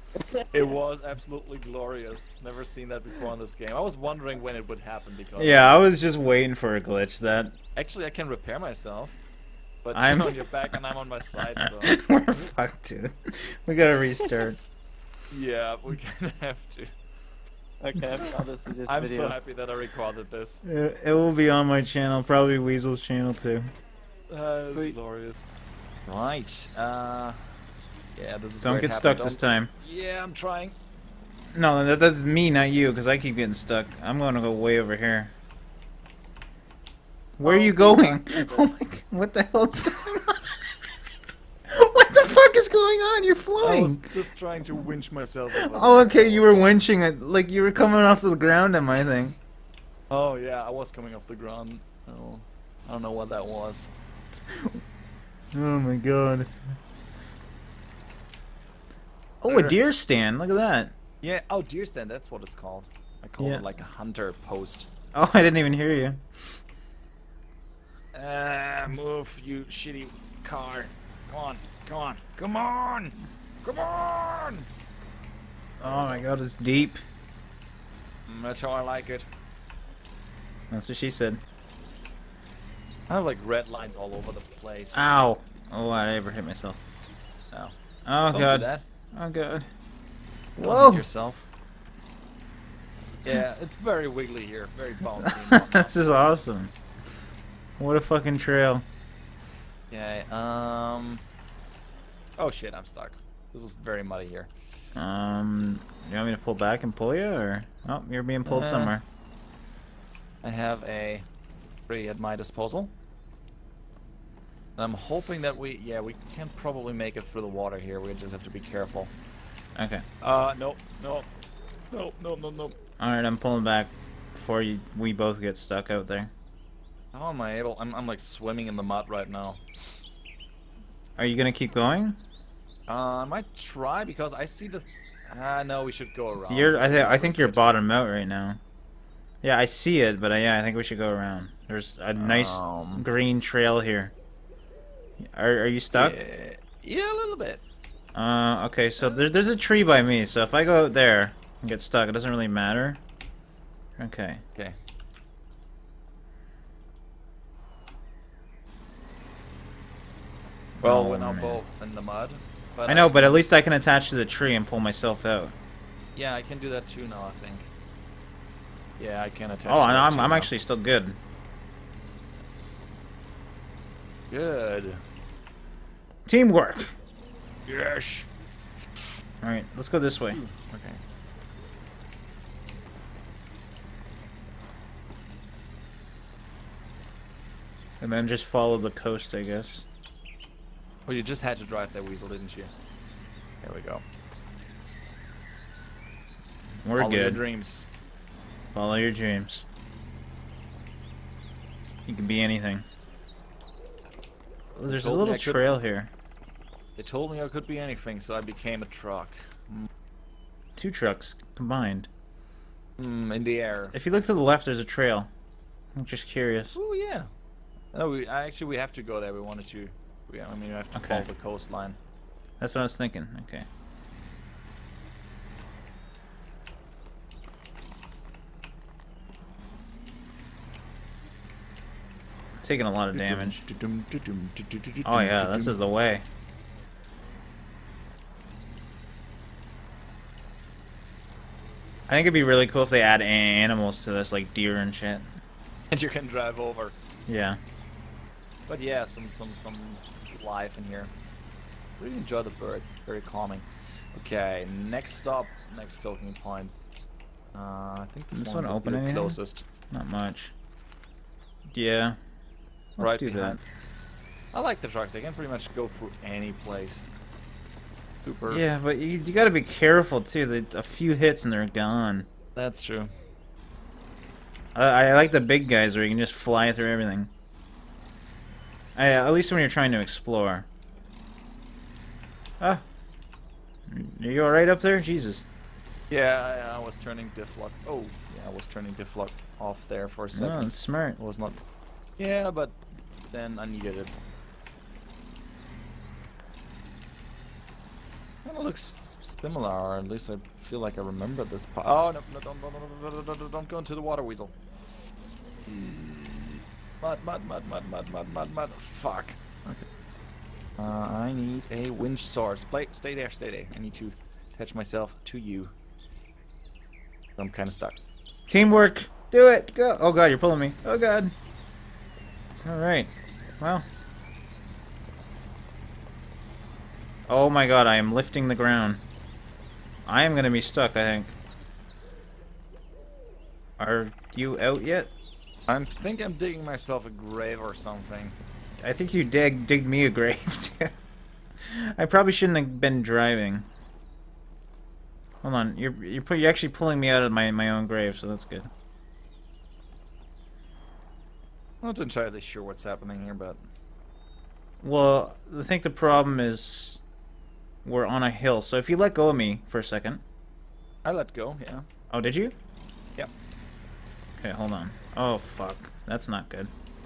It was absolutely glorious. Never seen that before in this game. I was wondering when it would happen because Yeah, I was just waiting for a glitch. That actually I can repair myself. But I'm- on your back and I'm on my side, so we're fucked, dude. We gotta restart. yeah, we can have to. Okay, I've got to see this I'm video. so happy that I recorded this. It, it will be on my channel, probably Weasel's channel too. Uh, it's glorious. Right. Uh, yeah, this is Don't where get happened. stuck this Don't- time. Yeah, I'm trying. No, that, that's me, not you, because I keep getting stuck. I'm gonna go way over here. Where are Oh, you going? Oh my god, what the hell is going on? what the fuck is going on? You're flying. I was just trying to winch myself. Oh, okay, you were winching it, like you were coming off the ground at my thing. Oh yeah, I was coming off the ground. Oh, I don't know what that was. Oh my god. Oh, a deer stand, look at that. Yeah. Oh, deer stand. That's what it's called. I call Yeah. it like a hunter post. Oh, I didn't even hear you. Uh, move, you shitty car. Come on, come on, come on, come on. Oh my god, it's deep. Mm, That's how I like it. That's what she said. I have like red lines all over the place. Ow. Oh, I ever hit myself. No. Oh Don't god. do that. Oh god. Whoa. yourself. Yeah, it's very wiggly here, very bouncy. this is awesome. What a fucking trail. Okay, um... Oh shit, I'm stuck. This is very muddy here. Um, you want me to pull back and pull you, or oh, you're being pulled Uh, somewhere. I have a tree at my disposal. And I'm hoping that we, yeah, we can probably make it through the water here. We just have to be careful. Okay. Uh, no, no, no, no, no, no. All right, I'm pulling back before you we both get stuck out there. How am I able? I'm, I'm like swimming in the mud right now. Are you gonna keep going? Uh, I might try because I see the. Ah, no, we should go around. You're. I, th- I think you're bottom out right now. Yeah, I see it, but uh, yeah, I think we should go around. There's a nice Um. green trail here. Are Are you stuck? Yeah, yeah, a little bit. Uh, okay, so there's there's a tree by me, so if I go out there and get stuck, it doesn't really matter. Okay. Okay. Well, Oh, we're now man. both in the mud. But I know, but at least I can attach to the tree and pull myself out. Yeah, I can do that too now. I think. Yeah, I can't attach. Oh, I'm I'm actually still good. good. Teamwork. Yes. All right, let's go this way. Okay. And then just follow the coast, I guess. Well, you just had to drive that weasel, didn't you? There we go. We're your good. dreams. Follow your dreams. You can be anything. Oh, there's a little could- trail here. They told me I could be anything, so I became a truck. Two trucks combined. Mm, in the air. If you look to the left, there's a trail. I'm just curious. Oh yeah. No, we actually we have to go there. We wanted to. We, I mean, we have to Okay. follow the coastline. That's what I was thinking. Okay. Taking a lot of damage. Oh yeah, this is the way. I think it'd be really cool if they add animals to this, like deer and shit. And you can drive over. Yeah. But yeah, some some some life in here. Really enjoy the birds. Very calming. Okay, next stop, next cloaking point. Uh, I think this, This one, one open closest. Not much. Yeah. Let's right do behind. I like the trucks. They can pretty much go through any place. Super. Yeah, but you, you gotta be careful too. They, a few hits and they're gone. That's true. I, I like the big guys where you can just fly through everything. At least when you're trying to explore. Ah. Are you alright up there? Jesus. Yeah, I, I was turning diff lock. Oh, yeah, I was turning diff lock off there for a No, second. that's smart. It was not. Yeah, but then I needed it. kind of looks similar, or at least I feel like I remember this part. Oh no! No! Don't, don't, don't, don't, go into the water, weasel. Mud, mud, mud, mud, mud, mud, mud, mud. Fuck. Okay. Uh, I need a winch sword. Play, stay there, stay there. I need to attach myself to you. I'm kind of stuck. Teamwork. Do it. Go. Oh god, you're pulling me. Oh god. All right. Well. Oh my god, I am lifting the ground. I am gonna be stuck, I think. Are you out yet? I think I'm digging myself a grave or something. I think you dig digged me a grave too. I probably shouldn't have been driving. Hold on, you're you're, you're actually pulling me out of my my own grave, so that's good. I'm not entirely sure what's happening here, but Well, I think the problem is we're on a hill. So if you let go of me for a second. I let go. Yeah. Oh, did you? Yep. Okay, hold on. Oh fuck, that's not good.